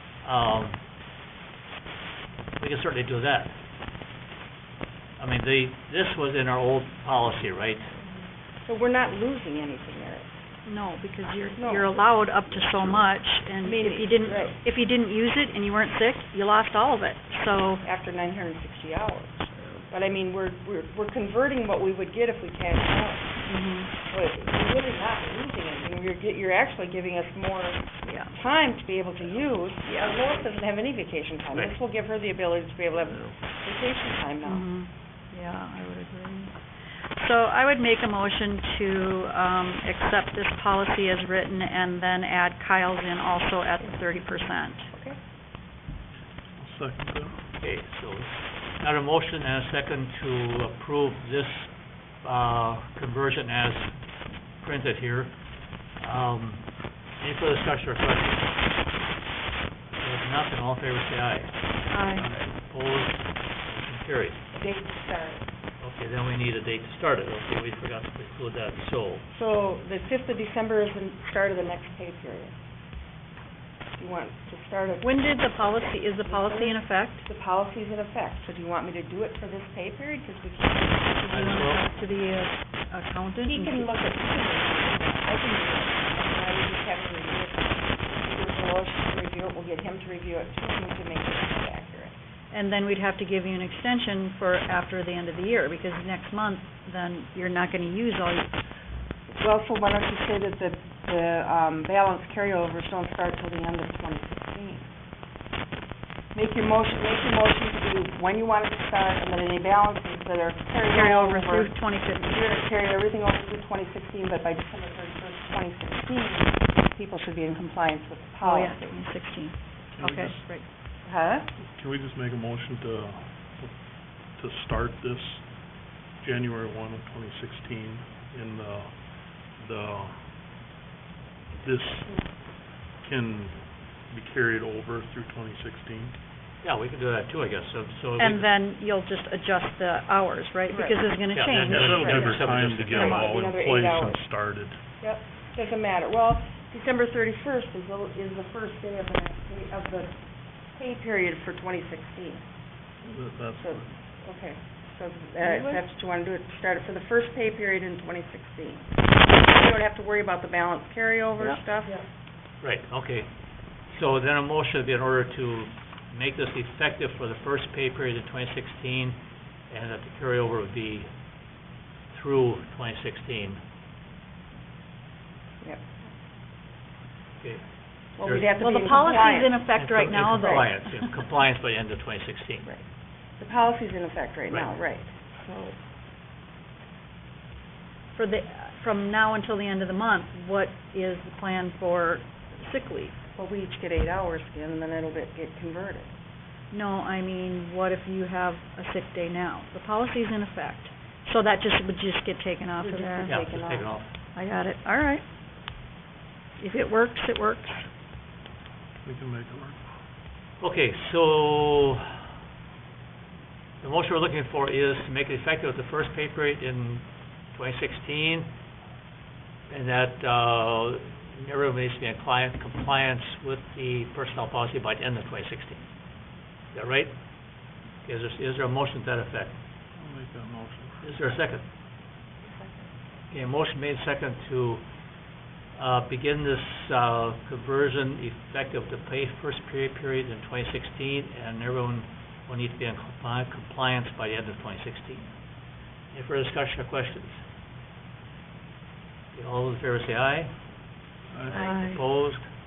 um, we can certainly do that. I mean, the, this was in our old policy, right? So we're not losing anything, Eric. No, because you're, No. you're allowed up to so much, and if you didn't, Right. if you didn't use it and you weren't sick, you lost all of it, so, after nine hundred and sixty hours. But I mean, we're, we're, we're converting what we would get if we cashed out, mhm, but we're really not losing anything. You're, get- you're actually giving us more yeah. time to be able to use. Our Lois doesn't have any vacation time. This will give her the ability to be able to have vacation time now. Mhm. Mm-hmm. Yeah, I would agree. So I would make a motion to, um, accept this policy as written and then add Kyle's in also at the thirty percent. Okay. Okay, so, got a motion and a second to approve this, uh, conversion as printed here. Um, any further discussion or questions? If nothing, all in favor, say aye. Aye. Opposed, motion carries. Date to start. Okay, then we need a date to start it, okay, we forgot to include that, so, So the fifth of December is the start of the next pay period. Do you want to start it? When did the policy, is the policy in effect? The policy's in effect, so do you want me to do it for this pay period? Because we can't. Do you want to talk to the uh, accountant? He and can look at, he can look at it. I can do it. I would just have to review it. Either Lois should review it, we'll get him to review it too, and we can make sure it's accurate. And then we'd have to give you an extension for after the end of the year, because next month, then you're not gonna use all, your- Well, so why don't you say that the, the, um, balance carryovers don't start till the end of twenty sixteen? Make your motion, make your motion to do when you want it to start, and then any balances that are carry carried over. over through twenty fifteen. You're gonna carry everything over through twenty sixteen, but by December thirty-first, twenty sixteen, people should be in compliance with the Oh, yeah, policy. sixteen, Can we okay, just- right. Huh? Can we just make a motion to, to start this January one of twenty sixteen in the, the, this can be carried over through twenty sixteen? yeah, we can do that too, I guess, so, so. we And can- then you'll just adjust the hours, right? Because it's gonna Yeah, change. Yeah, That'll that'll give give her her time to get it all in Another eight place hours. and started. Yep, doesn't matter. Well, December thirty-first is the, is the first day of the, next pay- of the pay period for twenty sixteen. That- That's, So, okay, so, uh, if that's what you wanna do, it start it for the first pay period in twenty sixteen. You don't have to worry about the balance carryover stuff. Right, okay. So then a motion would be in order to make this effective for the first pay period in twenty sixteen, and that the carryover would be through twenty sixteen. Yep. Okay. Well, we'd have to Well, be in the policy's in compliance. effect right In now, though. Compliance, in compliance by end of twenty sixteen. Right. The policy's in effect right now, right. For the, from now until the end of the month, what is the plan for sick leave? Well, we each get eight hours again, and then it'll get, get converted. No, I mean, what if you have a sick day now? The policy's in effect, so that just, would just get taken off Would of just there. be Yeah, taken just take it off. I got it, all right. If it works, it works. we can make it work. Okay, so the motion we're looking for is to make it effective with the first pay period in twenty sixteen, and that, uh, everybody needs to be in client compliance with the personnel policy by the end of twenty sixteen. Is that right? Is there, is there a motion to that effect? I'll make that motion. Is there a second? Okay, motion made second to, uh, begin this, uh, conversion effective the pay first pay period in twenty sixteen, and everyone will need to be in compli- compliance by the end of twenty sixteen. Any further discussion or questions? Okay, All those in favor say aye. I- Aye. Opposed?